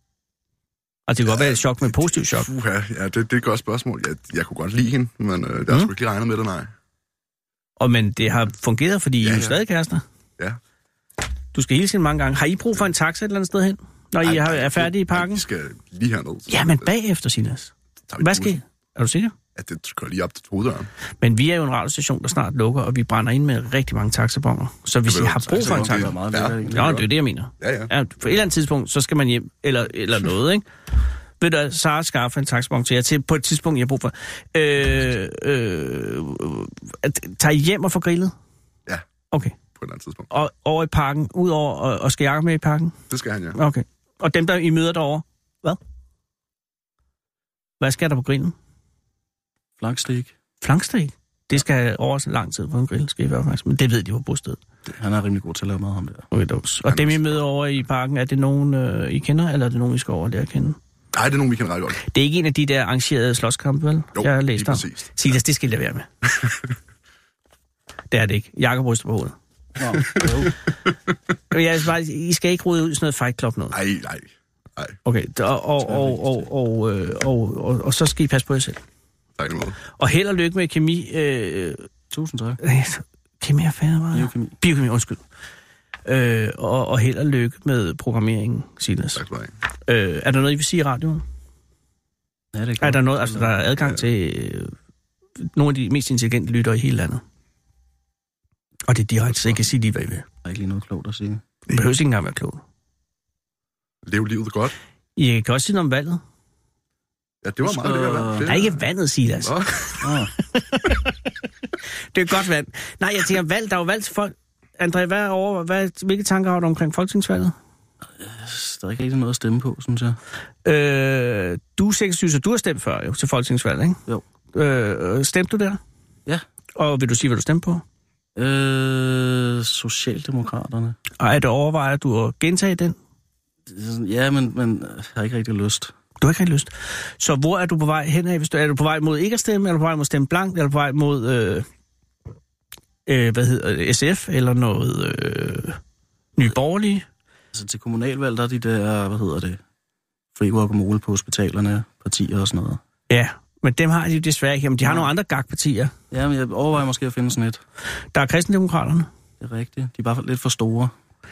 Og det kan godt være et chok, men et positivt chok. Uha, ja, det, det er et godt spørgsmål. Jeg, jeg kunne godt lide hende, men øh, Mm. jeg har sgu ikke lige regnet med det, nej. Og men det har fungeret, fordi ja, I er Ja, jo ja. stadig kærester. Ja. Du skal hilse hende mange gange. Har I brug for en taxa et eller andet sted hen, når I har, er færdige i Ej, parken? Vi skal lige herned. så- Ja, men bagefter, Silas. så tager vi Hvad bussen. skal I? Er du sikker? Ja, det kører lige op til hoveddøren. Men vi er jo en radiostation, der snart lukker, og vi brænder ind med rigtig mange taxabonger. Så hvis ved I du, har brug for en taxabonger, taxa... Det er meget Ja. lækkert, egentlig. Nå, det er jo det, jeg mener. Ja, ja. Ja, på et eller andet tidspunkt, så skal man hjem, eller, eller noget, ikke? Ved du, hvad, Sara skaffer en taxabon til jer til på et tidspunkt, jeg har brug for. Øh, øh, at, tager I hjem og får grillet? Ja, Okay. på et eller andet tidspunkt. Og over i parken, ud over, og, og skal Jacob med i parken? Det skal han, ja. Okay. Og dem, der I møder derovre, hvad? Hvad skal der på grillen? Flankstik. Flanksteg? Det skal over så lang tid på en grill, skal I være opmærksom. Men det ved de på bostedet. Han er rimelig god til at lave mad, ham der. Okay, duks. Og dem, I møder over i parken, er det nogen, øh, I kender, eller er det nogen, I skal over og lære at kende? Nej, det er nogen, vi kan ret godt. Det er ikke en af de der arrangerede slåskampe, vel? Jo, jeg har lige læst om. præcis. Silas, det skal I lade være med. det er det ikke. Jakob ryster på hovedet. Nå, jo. Men Jeg vil bare, I skal ikke rode ud i sådan noget fight club noget. Nej, nej. Nej, Okay, d- og, og, og, og, og, øh, og, og, og, så skal I passe på jer selv. tak i lige måde. Og held og lykke med kemi... Øh, Tusind tak. øh, kemi og fanden, var det? Biokemi. Biokemi, undskyld. Øh, og, og held og lykke med programmeringen, Silas. Tak skal du have. Øh, er der noget, I vil sige i radioen? Ja, det Er der noget, altså der er adgang til øh, nogle af de mest intelligente lyttere i hele landet? Og det er direkte, så I kan sige lige, hvad I vil. Der er ikke lige noget klogt at sige. I behøver ikke engang være klog. Lev livet godt. I kan også sige noget om valget. Ja, det var Husk meget lækkert. at- hva'? Fedt. Nej, ikke vandet, Silas. Nå, Ah, Det er godt vand. Nej, jeg tænker valg. Der er jo valgt folk. André, hvad er over, hvad, hvilke tanker har du omkring folketingsvalget? der er ikke rigtig noget at stemme på, synes jeg. Øh, du er 26, så du har stemt før jo, til folketingsvalget, ikke? Jo. Øh, stemte du der? Ja. Og vil du sige, hvad du stemte på? Øh, Socialdemokraterne. Og er det overvejer du at gentage den? Det er sådan- Ja, men, men jeg har ikke rigtig lyst. Du har ikke rigtig lyst. Så hvor er du på vej hen af? Hvis du, er du på vej mod ikke at stemme? Er du på vej mod at stemme blankt? Er du på vej mod, øh, øh, hvad hedder det, SF? Eller noget øh, Nye Borgerlige? Altså til kommunalvalg, der er de der, hvad hedder det, fri guacamole på hospitalerne, partier og sådan noget. Ja, men dem har de jo desværre ikke. Men de har nogle andre gag-partier. Ja, men jeg overvejer måske at finde sådan et. Der er kristendemokraterne. Det er rigtigt. De er bare lidt for store.